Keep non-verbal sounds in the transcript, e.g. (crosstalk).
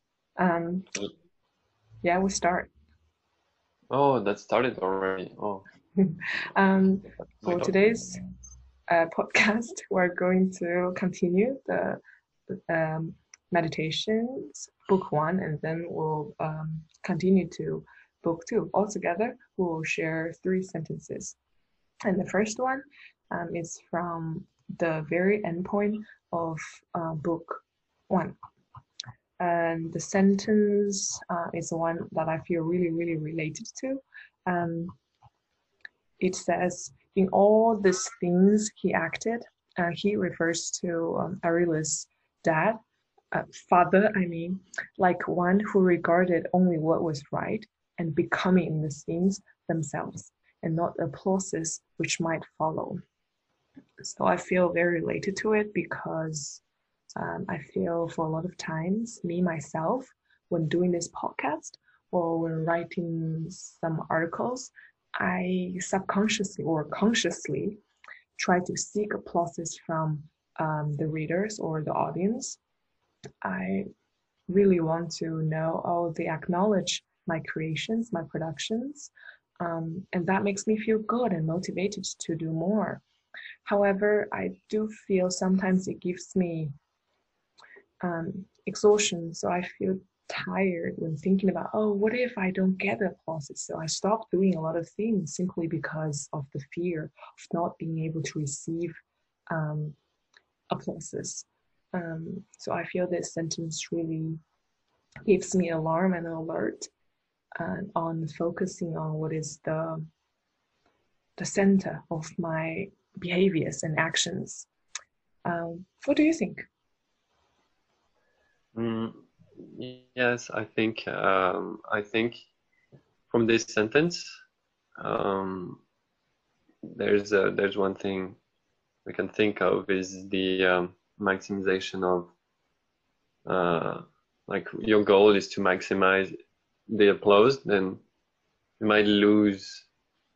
Um, yeah, we start. Oh, that started already. Oh. (laughs) um, (laughs) for today's uh, podcast, we're going to continue the um, meditations, book one, and then we'll um, continue to book two. Altogether, we will share three sentences. And the first one um, is from the very end point of uh, book one. And the sentence uh, is one that I feel really, really related to. Um, it says, in all these things he acted, uh, he refers to um, dad, uh, father, I mean, like one who regarded only what was right and becoming the things themselves and not the applauses which might follow. So I feel very related to it because um, I feel for a lot of times, me myself, when doing this podcast or when writing some articles, I subconsciously or consciously try to seek applauses from um, the readers or the audience. I really want to know, oh, they acknowledge my creations, my productions, um, and that makes me feel good and motivated to do more. However, I do feel sometimes it gives me um, exhaustion. So I feel tired when thinking about, oh, what if I don't get the applause? So I stop doing a lot of things simply because of the fear of not being able to receive um, applauses. Um, so I feel this sentence really gives me alarm and alert uh, on focusing on what is the the center of my behaviors and actions. Um, what do you think? Mm, yes, I think um, I think from this sentence, um, there's a, there's one thing we can think of is the um, maximization of uh, like your goal is to maximize the applause, then you might lose